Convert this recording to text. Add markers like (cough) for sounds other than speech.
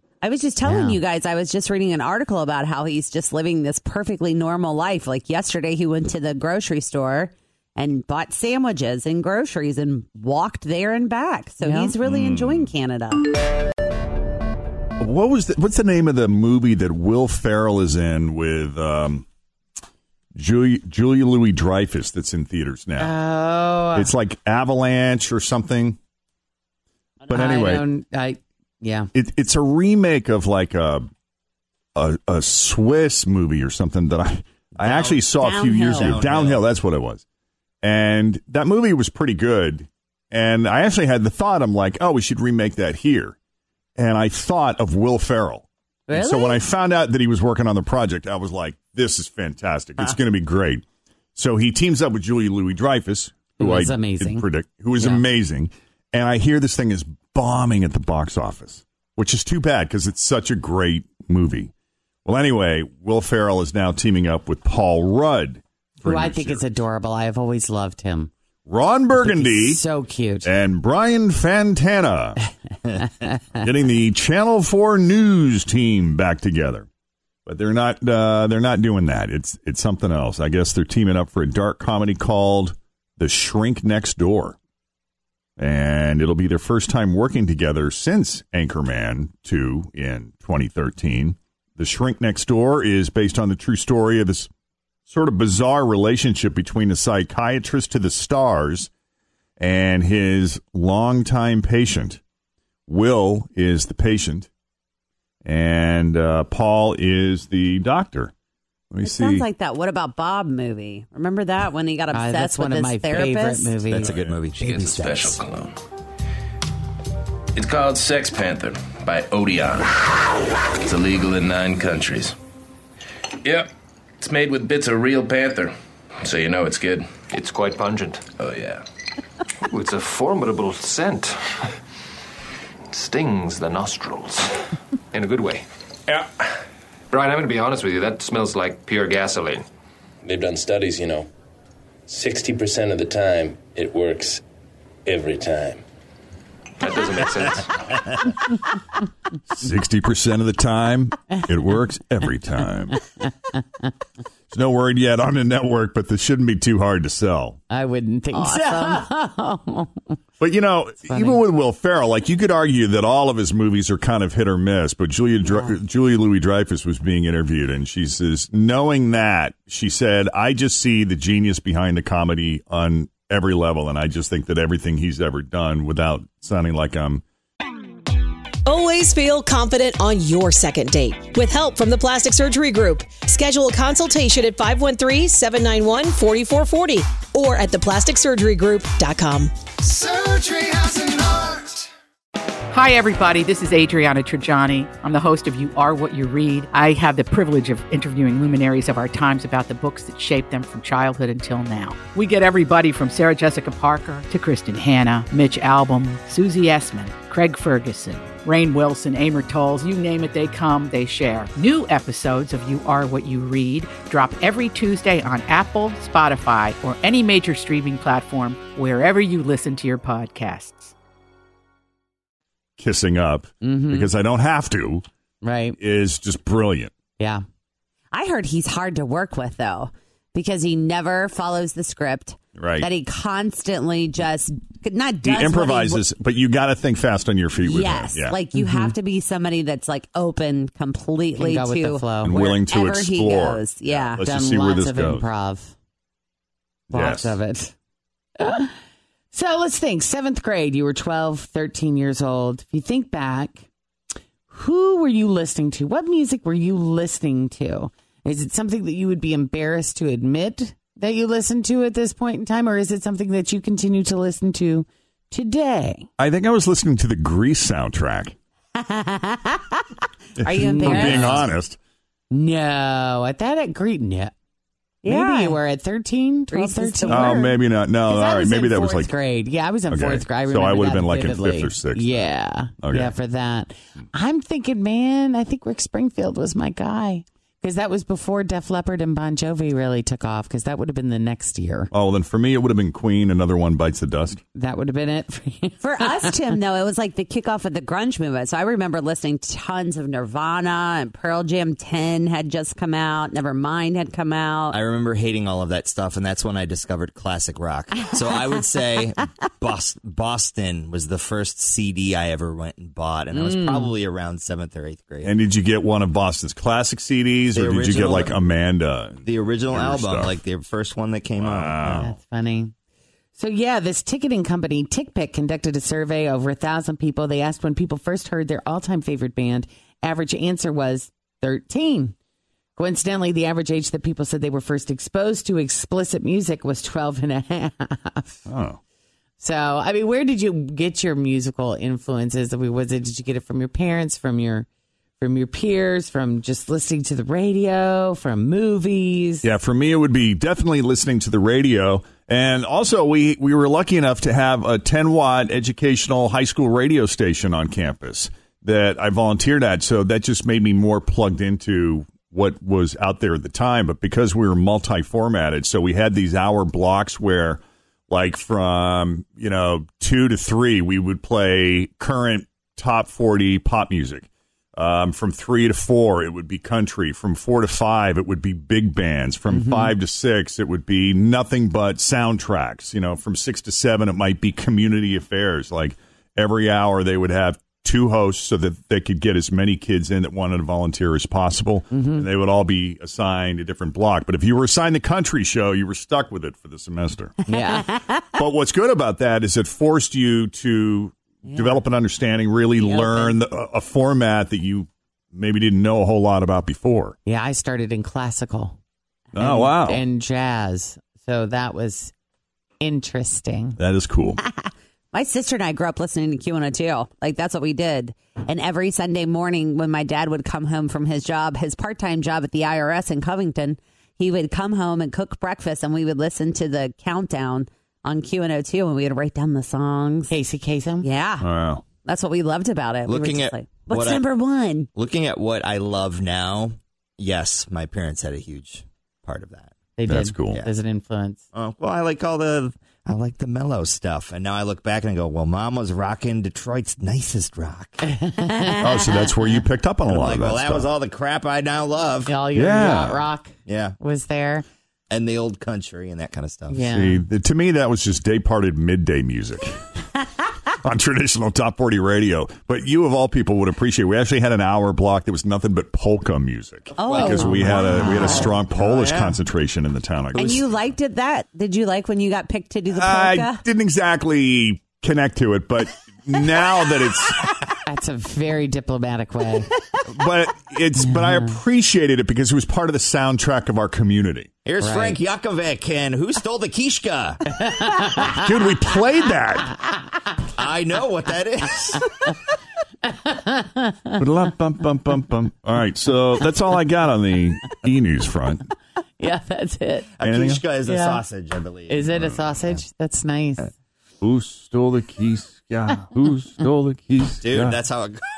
I was just telling Yeah. you guys, I was just reading an article about how he's just living this perfectly normal life. Like yesterday, he went to the grocery store and bought sandwiches and groceries and walked there and back. So Yeah. Hmm. he's really enjoying Canada. What was the, what's the name of the movie that Will Ferrell is in with um, Julia Julia Louis Dreyfus that's in theaters now? Oh. it's like Avalanche or something. But anyway, I don't, I yeah. it, it's a remake of like a, a a Swiss movie or something that I I Down- actually saw a few years ago. Downhill. Downhill, that's what it was. And that movie was pretty good. And I actually had the thought, I'm like, oh, we should remake that here. And I thought of Will Ferrell. And so when I found out that he was working on the project, I was like, this is fantastic. It's going to be great. So he teams up with Julie Louis Dreyfus, Who is I amazing. did predict, who is amazing. And I hear this thing is bombing at the box office, which is too bad because it's such a great movie. Well, anyway, Will Ferrell is now teaming up with Paul Rudd. for Who a I new think is series. adorable. I have always loved him. Ron I think Burgundy he's so cute. and Brian Fantana getting the Channel Four News team back together, but they're not uh, they're not doing that. It's it's something else. I guess they're teaming up for a dark comedy called The Shrink Next Door, and it'll be their first time working together since Anchorman Two in 2013. The Shrink Next Door is based on the true story of this sort of bizarre relationship between a psychiatrist to the stars and his longtime patient. Will is the patient, and uh, Paul is the doctor. Let me It see. (laughs) sounds like (laughs) that What About Bob movie. Remember that when he got Uh, obsessed that's with one of his my therapist? favorite movies. That's a good movie. She gets a special cologne. It's called Sex Panther by Odeon. It's illegal in nine countries. Yep, it's made with bits of real panther, so you know it's good. It's quite pungent. Oh, yeah. Ooh, it's a formidable scent. It stings the nostrils in a good way. Yeah. Brian, I'm going to be honest with you. That smells like pure gasoline. They've done studies, you know. 60% of the time, it works every time. That doesn't make sense. 60% of the time, it works every (laughs) time. There's no word yet on the network, but this shouldn't be too hard to sell. I wouldn't think so. But, you know, even with Will Ferrell, like you could argue that all of his movies are kind of hit or miss, but Julia, Dr- Julia Louis Dreyfus was being interviewed, and she says, knowing that, she said, I just see the genius behind the comedy on every level, and I just think that everything he's ever done without sounding like I'm. Always feel confident on your second date. With help from the Plastic Surgery Group, schedule a consultation at 513 791 4440 or at theplasticsurgerygroup.com. Surgery has an art. Hi, everybody. This is Adriana Trajani. I'm the host of You Are What You Read. I have the privilege of interviewing luminaries of our times about the books that shaped them from childhood until now. We get everybody from Sarah Jessica Parker to Kristen Hanna, Mitch Albom, Susie Essman, Craig Ferguson, Rain Wilson, Amor Tolls, you name it, they come, they share. New episodes of You Are What You Read drop every Tuesday on Apple, Spotify, or any major streaming platform wherever you listen to your podcasts. kissing up Mm-hmm. because I don't have to (laughs) right. is just brilliant. Yeah. I heard he's hard to work with though, because he never follows the script. Right. That he constantly just not He does what improvises, but you got to think fast on your feet with yes, him. Yeah. like you have to be somebody that's like open completely Can go Mm-hmm. with to the flow. and willing to wherever he explore. goes. Yeah. Let's done just see lots where this of goes. improv. Yes. Lots of it. (laughs) so let's think. Seventh grade, you were 12, 13 years old. If you think back, who were you listening to? What music were you listening to? Is it something that you would be embarrassed to admit that you listened to at this point in time, or is it something that you continue to listen to today? I think I was listening to the Grease soundtrack. Are you If I'm being embarrassed? honest. No, at that at Greet, no. Maybe you were at 13, 12, Grease is the 13. Oh, Word. maybe not. No, all 'Cause I right. was Maybe in that was fourth like grade. Yeah, I was in Okay. fourth grade. I So I remember would have that been, like, in fifth vividly. or sixth. Yeah, Okay. yeah, for that. I'm thinking, man, I think Rick Springfield was my guy because that was before Def Leppard and Bon Jovi really took off. Because that would have been the next year. oh, then for me it would have been Queen. Another one bites the dust. That would have been it for you. For us, Tim, though, it was like the kickoff of the grunge movement. So I remember listening to tons of Nirvana and Pearl Jam 10 had just come out, Nevermind had come out. I remember hating all of that stuff, and that's when I discovered classic rock. So I (laughs) would say Bos- Boston was the first CD I ever went and bought, and I Mm. was probably around seventh or eighth grade. And did you get one of Boston's classic CDs, The or did you get original- like Amanda? the original Your album, stuff. like the first one that came out. That's funny. So yeah, this ticketing company TickPick conducted a survey over a thousand people. They asked when people first heard their all-time favorite band. Average answer was thirteen. Coincidentally, the average age that people said they were first exposed to explicit music was 12 and a half. (laughs) Oh, So, I mean, where did you get your musical influences? I mean, was it did you get it from your parents, from your from your peers, from just listening to the radio, from movies? yeah. For me, it would be definitely listening to the radio. And also, we we were lucky enough to have a 10 watt educational high school radio station on campus that I volunteered at. So that just made me more plugged into what was out there at the time. But because we were multi formatted, so we had these hour blocks where like from you know two to three we would play current top 40 pop music um, from three to four it would be country from four to five it would be big bands from five to six it would be nothing but soundtracks you know from six to seven it might be community affairs like every hour they would have two hosts so that they could get as many kids in that wanted to volunteer as possible and they would all be assigned a different block but if you were assigned the country show you were stuck with it for the semester Yeah. but what's good about that is it forced you to develop an understanding, really learn the, a a format that you maybe didn't know a whole lot about before. (laughs) Yeah, I started in classical. oh, wow. and jazz. So that was interesting. that is cool. My sister and I grew up listening to Q102. Like that's what we did. And every Sunday morning when my dad would come home from his job, his part-time job at the IRS in Covington, he would come home and cook breakfast and we would listen to the countdown on Q102 and we would write down the songs. Casey Kasem? Yeah. Wow. That's what we loved about it. We were Looking just at like, what's what I- number 1? Looking at what I love now, yes, my parents had a huge part of that. They That's did. cool. As an influence. Oh, well, I like all the I like the mellow stuff, and now I look back and I go, "Well, Mom was rocking Detroit's (laughs) nicest rock." Oh, so that's where you picked up on a I'm lot like, of that well, that stuff. was all the crap I now love. All your Yeah. yacht rock Yeah, was there. and the old country and that kind of stuff. Yeah. See, th- to me, that was just day parted midday music on traditional top 40 radio. But you, of all people, would appreciate. We actually had an hour block that was nothing but polka music Oh. because we had a we had a strong Polish yeah. concentration in the town. I And guess. you liked it that? Did you like when you got picked to do the polka? I didn't exactly connect to it, but now that it's That's a very (laughs) diplomatic (laughs) way. but it's but I appreciated it because it was part of the soundtrack of our community. Here's Right. Frank Yakovic and who stole (laughs) the Kishka? Dude, we played that. I know what that (laughs) is. Ba-da-lum, bum, bum, bum, bum. All right, so that's all I got on the e news front. yeah, that's it. A Anything else? Kishka is a Yeah. sausage, I believe. Is it a sausage? That's nice. Who stole the keys? Yeah. Who stole the keys? Dude, that's how it goes.